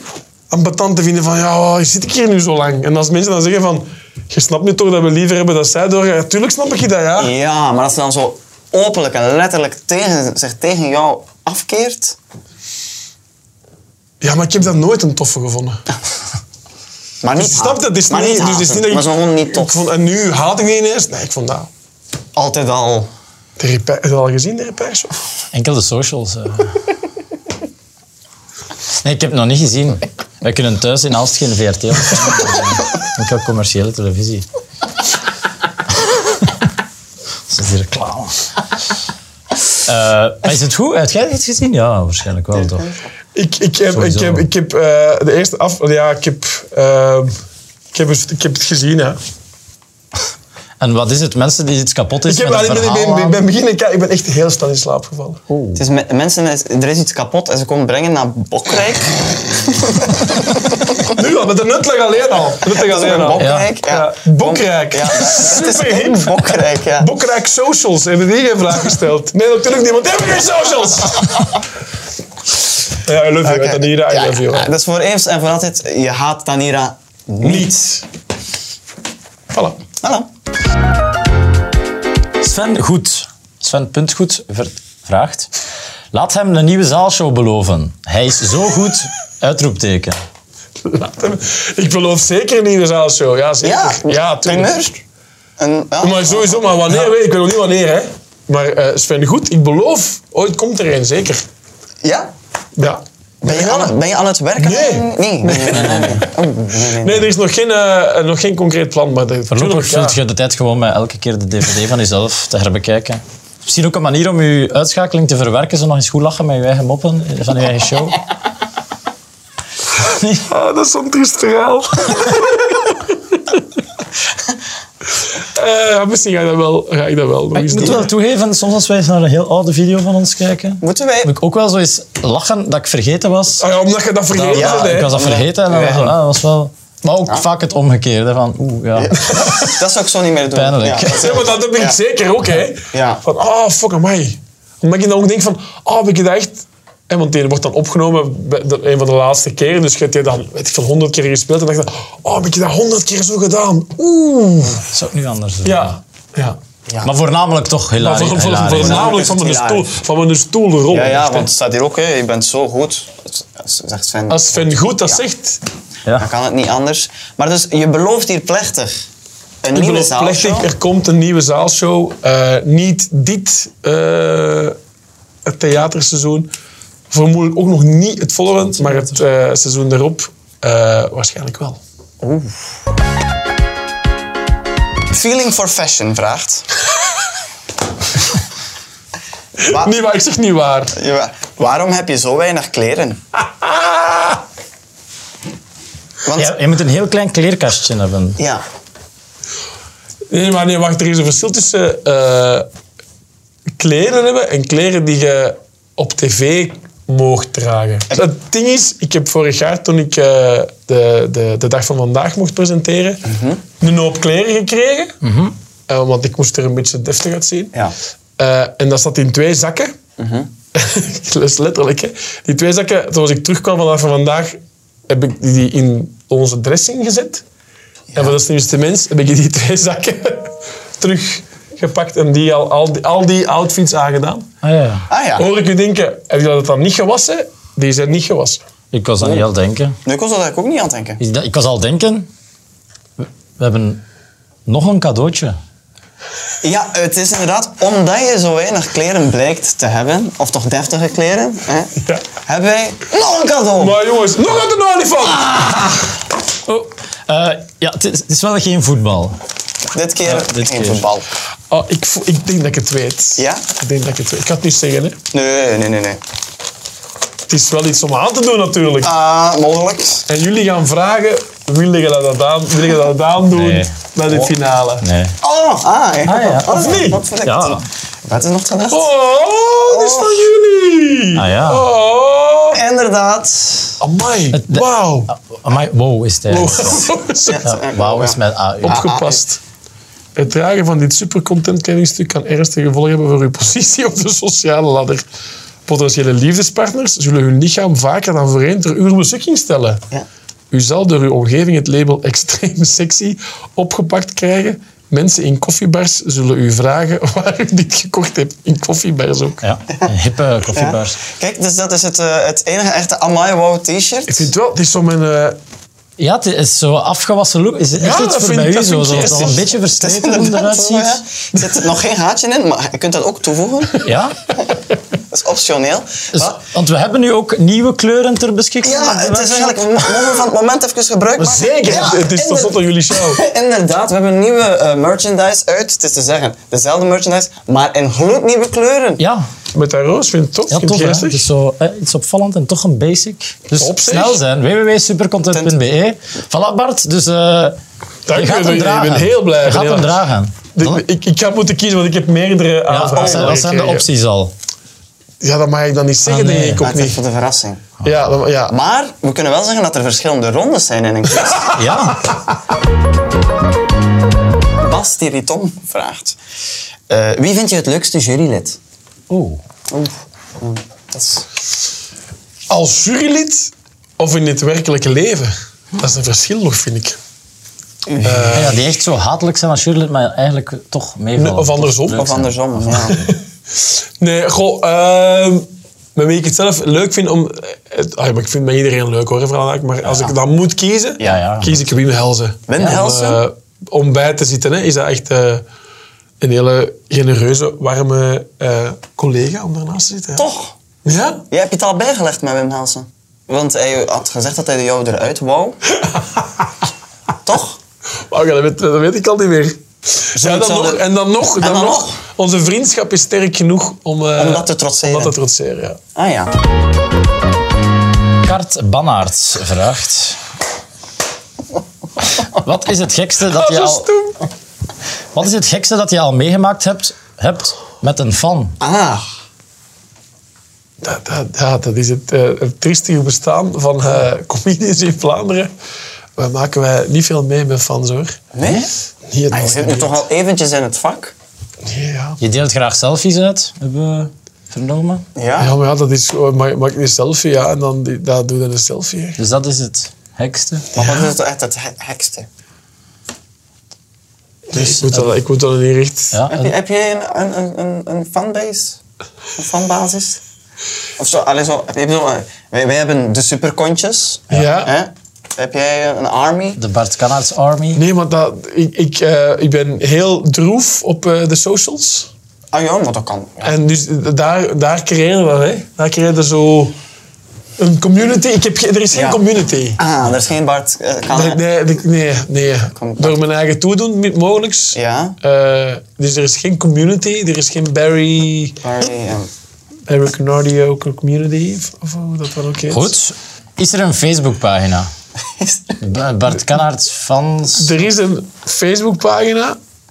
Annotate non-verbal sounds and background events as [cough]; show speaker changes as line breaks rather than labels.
ambetant te vinden van... Ja, waar zit ik hier nu zo lang? En als mensen dan zeggen van... Je snapt nu toch dat we liever hebben dat zij doorgaan? Ja, tuurlijk snap ik je dat, ja.
ja, maar als ze dan zo openlijk en letterlijk tegen, zich tegen jou afkeert.
Ja, maar ik heb dat nooit een toffe gevonden.
Maar niet
Ik snap dat, dit is
maar
niet... dus het is niet
haten,
dat ik,
maar zo gewoon niet
Ik
tof.
vond, en nu haat ik die ineens? Nee, ik vond dat...
Altijd al.
De repair, heb je al gezien, de repairs?
Enkel de socials. eh. Nee, ik heb het nog niet gezien. Wij kunnen thuis in Aalst geen VRT dus, opnemen. Ook al eh, commerciële televisie. Dat is die reclame. Eh, maar is het goed? Heb jij het gezien? Ja, waarschijnlijk wel, toch?
Ik, ik heb, ik
Sowieso.
heb, ik heb eh, de eerste af... Ja, ik heb, eh, ik heb, het- ik heb het gezien, hè.
En wat is het? Mensen die iets kapot is
Ik heb,
met
nou,
een
ik ben, ik
verhaal
ben,
aan?
ik ben beginnen kijken, ik ben echt heel snel in slaap gevallen.
Het is me- mensen, is- er is iets kapot en ze komen brengen naar Bokrijk.
Nu al, met een nutleg alleen al. Nutleg
Dat is ook
alleen
een
al.
Bokrijk. Ja.
Ja, Bokrijk.
Ja, dat
[laughs]
is
Superhip.
een Bokrijk, ja.
Bokrijk socials, hebben die geen vraag gesteld? Nee, natuurlijk niemand. Hebben geen socials?
[laughs]
ja, I love you,
Oké.
okay. Danira, I
Ja,
love you.
ja, Dat is voor eens en voor altijd. Je haat Danira niet.
Voilà.
Hallo.
Sven Goed. Sven Puntgoed ver- vraagt. Laat hem een nieuwe zaalshow beloven. Hij is zo goed. Uitroepteken.
Laat hem. [laughs] Ik beloof zeker een nieuwe zaalshow. Ja, zeker.
Ja,
ja tuurlijk.
primeur. Een, Ah, ja.
Maar sowieso, maar wanneer? Weet ik weet nog niet wanneer, hè. Maar eh, Sven, goed, ik beloof, ooit komt er een, zeker.
ja?
Ja.
Ben je, aan, ben je aan het werken?
Nee.
Nee, nee, nee. nee, nee. Oh, nee, nee, nee.
Nee, er is nog geen, eh, nog geen concreet plan, maar... dat-
Voorlopig
tuurlijk, ja.
vult je de tijd gewoon met elke keer de dvd van jezelf te herbekijken. Misschien ook een manier om je uitschakeling te verwerken. Zo nog eens goed lachen met je eigen moppen van je eigen
[laughs]
show.
Ah, dat is zo'n triest
[laughs]
verhaal. Eh, ja, misschien ga ik dat wel, ga ik dat wel nog eens
Ik moet
doen.
wel toegeven, soms als wij eens naar een heel oude video van ons kijken,
Moeten wij...
moet ik ook wel zo eens lachen dat ik vergeten was.
Ah, ja, omdat je dat vergeten
Ja,
hebt, hè.
ik was dat vergeten en dan
Ja.
dacht ik, ah, dat was wel... Maar ook vaak het omgekeerde van, oeh, ja.
Dat zou ik zo niet meer doen.
Pijnlijk.
Ja, dat is-
[laughs] Ja, maar dat heb ik
Ja.
zeker ook, hè.
Ja.
Van, ah, fuck, amai. Omdat ik dan ook denk van, ah, heb ik het echt... En want die wordt dan opgenomen bij de- een van de laatste keren. Dus je hebt die dan, weet ik veel, honderd keer gespeeld. En dan dacht ik, oh, heb ik dat honderd keer zo gedaan? Oeh.
Dat zou ik nu anders doen.
Ja. ja.
Maar voornamelijk toch
Maar
hilarisch.
voor, voor,
hilarisch.
voornamelijk van mijn stoel, van mijn stoel rollen.
ja,
echt,
ja,
hè.
want het staat hier ook, hè. je bent zo goed. Zegt Sven.
Als Sven goed dat zegt,
Dan kan het niet anders. Maar dus, je belooft hier plechtig een
Ik
nieuwe
beloof
zaal.
plechtig, er komt een nieuwe zaalshow. Eh, niet dit eh, het theaterseizoen. Vermoedelijk ook nog niet het volgende, maar het eh, seizoen daarop eh, waarschijnlijk wel.
Feeling for Fashion vraagt. Wa-
Niet waar, ik zeg niet waar.
Jawel. waarom heb je zo weinig kleren? Want, ja.
Ja, je moet een heel klein kleerkastje hebben.
Nee, maar nee, wacht, er is een verschil tussen eh, kleren hebben en kleren die je op tv moogt dragen. Het ding is, ik heb vorig jaar, toen ik eh, de, de, de dag van vandaag mocht presenteren, een hoop kleren gekregen. Eh Eh, want ik moest er een beetje deftig uitzien.
Ja.
Eh, en dat zat in twee zakken. [laughs] Dat is letterlijk, hè. Die twee zakken, toen ik terugkwam vanaf van vandaag, heb ik die in onze dressing gezet. En voor de slimste mens heb ik die twee zakken [laughs] teruggepakt en die al, al, die, al die outfits aangedaan.
Ah, ja.
Ah ja,
Hoor ik u denken, heb je dat dan niet gewassen? Die zijn niet gewassen.
Ik was aan niet al denken.
nu kon dat eigenlijk ook niet aan het denken.
Is dat- Ik was al denken, we- we hebben nog een cadeautje.
Ja, het is inderdaad omdat je zo weinig kleren blijkt te hebben, of toch deftige kleren, hè,
Ja.
hebben wij nog een cadeau.
Maar jongens, nog uit de olifant! Oh,
Eh, ja, het is, het is wel geen voetbal.
Dit keer
dit
geen
keer.
voetbal.
oh ik, voel- ik denk dat ik het weet.
Ja?
Ik denk dat ik het weet. Ik ga het niet zeggen, hè.
Nee, nee, nee. nee.
Het is wel iets om aan te doen, natuurlijk.
Ah, mogelijk.
En jullie gaan vragen, wil je dat aan, wil je dat aan doen
Nee.
bij de finale?
Nee.
Oh, ah, ja.
Ah, ja.
Of niet?
Wat verrekt.
Ja.
Dat is nog te laat.
Oh, dit is van jullie!
Ah, ja.
Oh,
Inderdaad.
amai, wauw.
Amai, wow is het
Wow.
eigenlijk.
[laughs]
Ja, Wauw is met AU.
Opgepast. Het dragen van dit supercontent kledingstuk kan ernstige gevolgen hebben voor uw positie op de sociale ladder. Potentiële liefdespartners zullen hun lichaam vaker dan voorheen ter uur beschikking stellen.
Ja.
U zal door uw omgeving het label [laughs] extreem sexy opgepakt krijgen. Mensen in koffiebars zullen u vragen [laughs] waar u dit gekocht hebt. In koffiebars ook.
Ja, een hippe
Ja.
koffiebars.
Kijk, dus dat is het, eh, het enige echte Amai Wow
Ik
t-shirt.
vind wel, het is zo mijn... eh,
Ja, het is zo afgewassen look. Is het echt
Ja,
iets
dat
voor
vind-
mij?
dat
Zo,
vind
dat
ik
het
echt
al een
zo-
beetje
[laughs] Het is
versleten
inderdaad
eruit
zo, ja.
ziet.
Er zit nog geen gaatje in, maar je kunt dat ook toevoegen.
[laughs] Ja,
Dat is optioneel.
dus-
Maar-
want we hebben nu ook nieuwe kleuren ter beschikking.
ja, het is eigenlijk... we Mogen we van het moment even gebruik maken?
Zeker,
Ja,
het is tot slot aan jullie show.
Inderdaad, we hebben nieuwe eh, merchandise uit. Het is te zeggen, dezelfde merchandise, maar in gloednieuwe kleuren.
Ja,
Met dat roos vind ik het tof.
ja
vind ik
tof. hè.
geestig.
Het is zo, eh, iets opvallend en toch een basic. Dus
Top, zeg.
snel zijn. www.supercontent.be Voilà Bart, dus eh, je
Dank
gaat hem
u, ik ben
dragen.
heel blij.
Je gaat
heel
hem
erg.
dragen.
De- ik, ik ga moeten kiezen, want ik heb meerdere
Ja,
aanvragen.
wat zijn, wat zijn de
gekregen.
opties al?
Ja, dat mag ik dan niet zeggen,
Ah, nee.
denk ik
Maar
ook
het is
niet.
voor de verrassing.
Ja, dat- ja.
Maar we kunnen wel zeggen dat er verschillende rondes zijn in een
[laughs]
quiz.
Ja.
Bas die Riton vraagt. eh, wie vind je het leukste jurylid?
Oeh.
Dat is...
Als jurylid of in het werkelijke leven? Dat is een verschil nog, vind ik.
Ja, ja, die echt zo hatelijk zijn als Shirley, maar eigenlijk toch meevallen.
Nee, of andersom.
Leuk
Of
zijn.
andersom. Ja. [laughs]
Nee, goh, ehm, met wie ik het zelf leuk vind om... Het, ah, maar ik vind bij iedereen leuk hoor, vooral eigenlijk. Maar als ik dan moet kiezen,
Ja, ja.
kies ik Wim Helzen.
Wim
Om,
Helzen?
eh, om bij te zitten, hè, is dat echt eh, een hele genereuze, warme eh, collega om daarnaast te zitten. hè.
Toch?
Ja?
Jij hebt je het al bijgelegd met Wim Helsen. Want hij had gezegd dat hij jou eruit
[laughs]
wou. Toch?
Oh, ja, dat, weet, dat weet ik al niet meer. Ja, dan
zouden-
nog, en dan nog, dan
dan
nog.
nog.
Onze vriendschap is sterk genoeg om, eh,
Om dat te trotseren.
om dat te trotseren, ja.
Ah ja.
Kart Bannaerts vraagt... Wat is het gekste
[laughs]
dat
Ah,
je
zo
al...
stoem.
Wat is het gekste dat je al meegemaakt hebt, hebt met een fan?
Ah.
Dat, dat, ja, dat is het, eh, het triestige bestaan van eh comedians in Vlaanderen. Wij maken wij niet veel mee met fans, hoor.
Nee?
Niet het
Hij zit nu
algemeen.
toch al eventjes in het vak?
Nee, ja.
Je deelt graag selfies uit, hebben we vernomen.
Ja.
ja, maar ja, dat is... oh, Maak, maak een selfie, ja. En dan die, daar doe je dan een selfie. hè.
Dus dat is het hekste.
Maar wat is toch echt het he- hekste?
Nee,
Dus,
ik, moet
eh,
dat, ik moet dat niet echt...
Ja,
Heb, je,
en-
heb jij een, een- een, een, een fanbase? Een fanbasis? Of zo, allee, zo, heb je zo, eh, wij, wij hebben de superkontjes.
Ja.
Hè? Heb jij een army?
de Bart Kanaerts Army.
Nee, want dat, ik, ik, eh, ik ben heel droef op eh, de socials.
Ah ja, maar dat kan. Ja.
En dus daar, daar creëren we dat, hè. Daar creëren we zo... Een community... Ik heb, ge- er is geen
Ja.
community.
Ah, er is geen Bart. eh, kan-
Nee, nee, nee, nee, nee.
Kom.
Door mijn eigen toedoen, niet mogelijk.
Ja.
Eh, dus er is geen community, er is geen Barry...
Barry en-
Barry Canardio community, of, of hoe dat dan ook heet.
Goed. Is er een Facebookpagina? B- Bart Kanaerts fans...
Er is een Facebookpagina